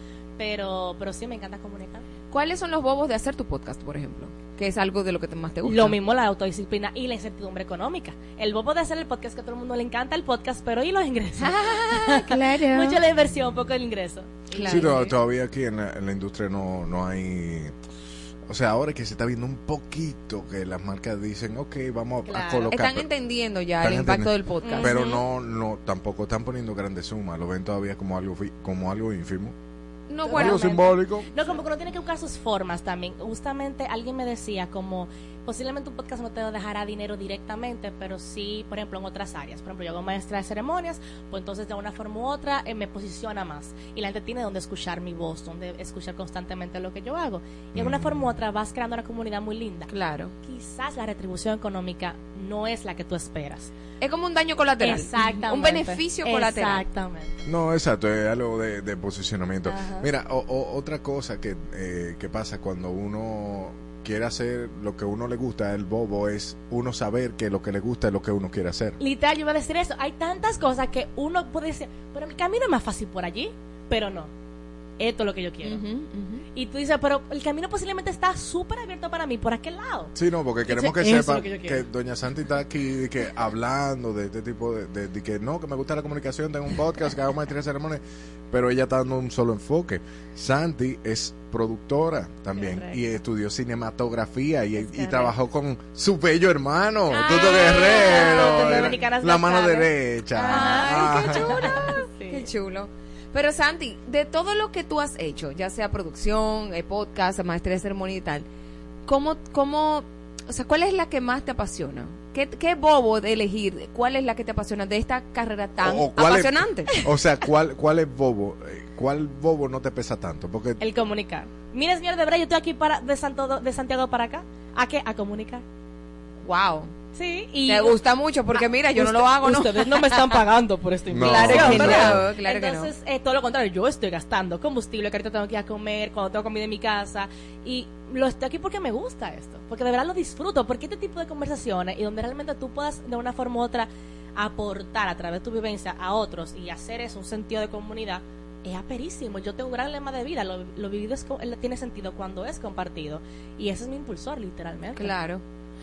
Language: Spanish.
Pero, pero sí me encanta comunicar. ¿Cuáles son los bobos de hacer tu podcast, por ejemplo? Que es algo de lo que te- más te gusta. Lo mismo la autodisciplina y la incertidumbre económica. El bobo de hacer el podcast, que a todo el mundo le encanta el podcast, pero ¿y los ingresos? Ah, claro. Mucho la inversión, poco el ingreso. Claro. Sí, to- todavía aquí en la, en la industria no, no hay... O sea, ahora que se está viendo un poquito que las marcas dicen, ok, vamos a- colocar... Están pero- entendiendo ya Están el impacto del podcast. Pero no, no, tampoco están poniendo grandes sumas, lo ven todavía como algo, fi- como algo ínfimo. No, bueno, simbólico. No, como que uno tiene que buscar sus formas también. Justamente alguien me decía como posiblemente un podcast no te dejará dinero directamente, pero sí, por ejemplo, en otras áreas. Por ejemplo, yo hago maestra de ceremonias, pues entonces de una forma u otra eh, me posiciona más. Y la gente tiene donde escuchar mi voz, donde escuchar constantemente lo que yo hago. Y de una forma u otra vas creando una comunidad muy linda. claro. Quizás la retribución económica no es la que tú esperas. Es como un daño colateral. Exactamente. Un beneficio colateral. Exactamente. No, exacto, es algo de, de posicionamiento. Ajá. Mira, o- o- otra cosa que, eh, que pasa cuando uno quiere hacer lo que uno le gusta, el bobo, es uno saber que lo que le gusta es lo que uno quiere hacer. Literal, yo iba a decir eso. Hay tantas cosas que uno puede decir, pero el camino es más fácil por allí, pero no. Esto es lo que yo quiero. Y tú dices, pero el camino posiblemente está súper abierto para mí, por aquel lado. Sí, no, porque queremos que sepa que. Doña Santi está aquí de que hablando de este tipo de, de- de que no, que me gusta la comunicación, tengo un podcast, que hago maestría de ceremonias, pero ella está dando un solo enfoque. Santi es productora también Correcto. y estudió cinematografía y, trabajó con su bello hermano, Tuto Guerrero, la mano derecha. Ay, qué Ah. chulo. Sí. Qué chulo. Pero Santi, de todo lo que tú has hecho, ya sea producción, eh, podcast, maestría de ceremonia y tal, ¿cómo, cómo, o sea, cuál es la que más te apasiona? ¿Qué, qué bobo de elegir? ¿Cuál es la que te apasiona de esta carrera tan O- o cuál es- apasionante? O sea, ¿cuál, cuál es bobo? Eh, ¿Cuál bobo no te pesa tanto? Porque El comunicar. Mire, señor de yo estoy aquí para, de, Santo, de Santiago para acá. ¿A qué? A comunicar. wow. Sí, y... Te gusta mucho porque mira, yo no lo hago, ¿no? Ustedes no me están pagando por esta No. inversión, Claro que no, claro que no. Entonces, eh, todo lo contrario, yo estoy gastando combustible que ahorita tengo que ir a comer, cuando tengo comida en mi casa, y lo estoy aquí porque me gusta esto, porque de verdad lo disfruto, porque este tipo de conversaciones y donde realmente tú puedas de una forma u otra aportar a través de tu vivencia a otros y hacer eso un sentido de comunidad, es aperísimo. Yo tengo un gran lema de vida, lo, lo vivido es tiene sentido cuando es compartido, y ese es mi impulsor, literalmente. Claro.